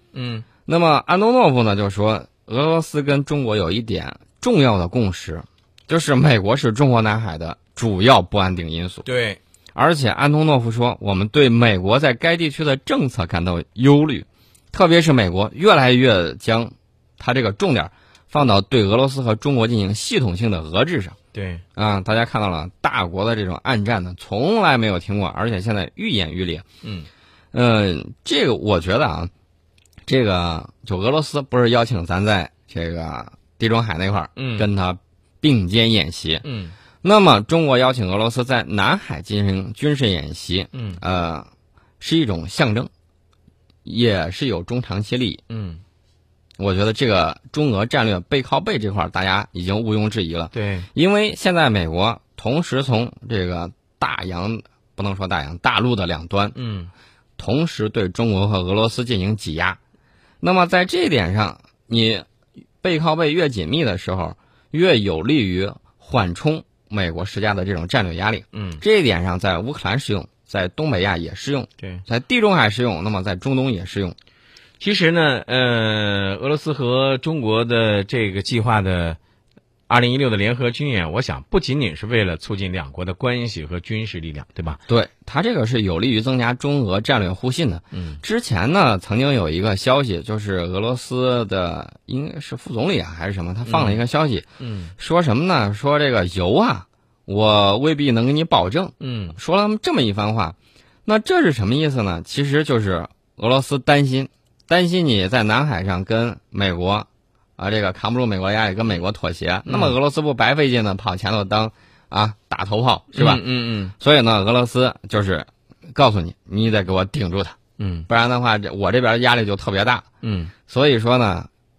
嗯那么安东诺夫呢就说，俄罗斯跟中国有一点重要的共识，就是美国是中国南海的主要不安定因素。对，而且安东诺夫说，我们对美国在该地区的政策感到忧虑，特别是美国越来越将它这个重点放到对俄罗斯和中国进行系统性的遏制上。对，啊，大家看到了，大国的这种暗战呢，从来没有停过，而且现在愈演愈烈。嗯嗯，这个我觉得啊，这个就俄罗斯不是邀请咱在这个地中海那块儿嗯跟他并肩演习，嗯那么中国邀请俄罗斯在南海进行军事演习，嗯呃，是一种象征，也是有中长期利益。嗯，我觉得这个中俄战略背靠背这块儿，大家已经毋庸置疑了。对，因为现在美国同时从这个大洋不能说大洋大陆的两端，嗯同时对中国和俄罗斯进行挤压。那么在这一点上，你背靠背越紧密的时候，越有利于缓冲美国施加的这种战略压力。嗯这一点上，在乌克兰适用，在东北亚也适用，对。在地中海适用，那么在中东也适用。其实呢，呃，俄罗斯和中国的这个计划的二零一六的联合军演，我想不仅仅是为了促进两国的关系和军事力量，对吧？对，它这个是有利于增加中俄战略互信的。嗯，之前呢，曾经有一个消息，就是俄罗斯的应该是副总理啊还是什么，他放了一个消息，嗯说什么呢？说这个油啊，我未必能给你保证。嗯说了这么一番话，那这是什么意思呢？其实就是俄罗斯担心，担心你在南海上跟美国啊这个扛不住美国压力，跟美国妥协，嗯那么俄罗斯不白费劲呢，跑前头当啊打头炮是吧？嗯所以呢，俄罗斯就是告诉你，你得给我顶住它。嗯不然的话，这我这边压力就特别大。嗯嗯，所以说呢，